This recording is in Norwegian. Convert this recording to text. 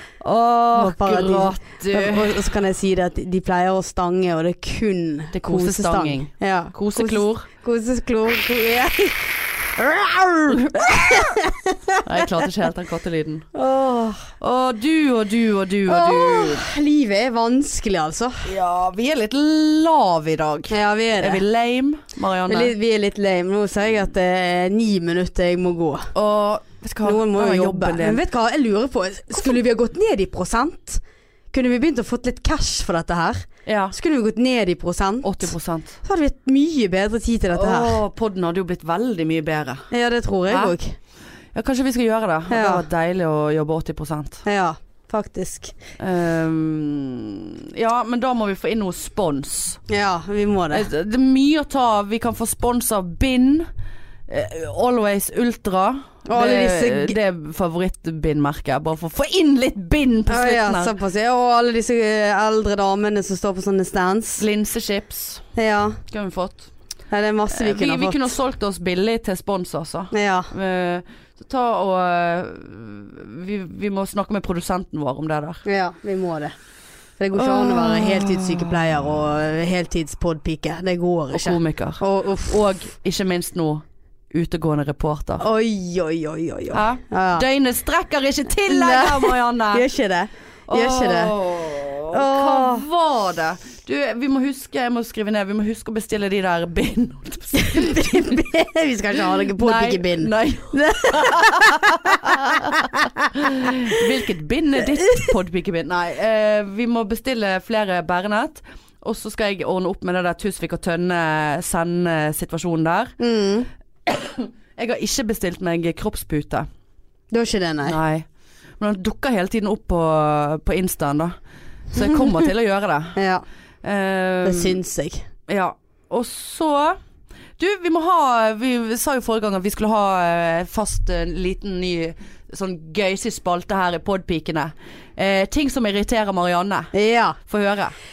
Åh, paradis. gråt du. Og så kan jeg si det at de pleier å stange, og det er kun Det er kosestanging. Ja. Koseklor. Koses- Koseklor. ko- ja. Nei, jeg klarte ikke helt den kattelyden. Åh, Å, du og du og du og du. livet er vanskelig, altså. Ja, vi er litt lav i dag. Ja, vi er Er vi det. lame, Vi er Marianne? litt, vi er litt lame. Nå sier jeg at det er ni minutter jeg må gå. Og vet du hva? Noen må Nå er jo jobbe. jobben din. Men vet du hva, jeg lurer på Skulle vi ha gått ned i prosent? Kunne vi begynt å fått litt cash for dette her? Ja. Så kunne vi gått ned i prosent. 80 Så hadde vi hatt mye bedre tid til dette her. Åh, podden hadde jo blitt veldig mye bedre. Ja, det tror jeg Hæ? òg. Ja, kanskje vi skal gjøre det. Det Ja. hadde vært deilig å jobbe 80 Ja, faktisk. Ehm, Ja, men da må vi få inn noe spons. Ja, vi må det. Altså, Det det er mye å ta av. Vi kan få spons av bind. eh, Always Ultra. Og alle disse Det, g- det er favorittbindmerket. Bare for å få inn litt bind på Ja, Ah, ja, slutten her. såpass. Ja, og alle disse eh, eldre damene som står på sånne stands. Linsechips Ja, kunne vi fått. Nei, det er masse vi Eh, kunne vi, vi ha fått. kunne ha solgt oss billig til spons, altså. Ja. Eh, Så ta og eh, vi, vi må snakke med produsenten vår om det der. ja, vi må det. For det går ikke an å være heltidssykepleier og eh, heltidspodpike. Det går Og ikke. komiker. Og, uff. Og ikke minst nå utegående reporter. Oi, oi, oi, oi. oi. Hæ? Ja. Døgnet strekker ikke til lenger, Marianne! Gjør ikke det. Gjør ikke det. Åh, Åh. Hva var det? Du, vi må huske, jeg må skrive ned, vi må huske å bestille de der bind. vi skal ikke ha noe påpikebind. Nei. nei. Hvilket bind er ditt podpikebind? Nei, eh, vi må bestille flere bærenett. Og så skal jeg ordne opp med det der Tusvik og Tønne-send-situasjonen der. Mm. Jeg har ikke bestilt meg kroppspute. Det var ikke det, nei. Nei. Men han dukker hele tiden opp på, på Instaen, da. Så jeg kommer til å gjøre det. Ja, Eh, det syns jeg. ja. Og så Du, vi må ha Vi sa jo forrige gang at vi skulle ha eh, fast en liten ny sånn gøysig spalte her i Podpikene. Eh, ting som irriterer Marianne. Ja. Få høre.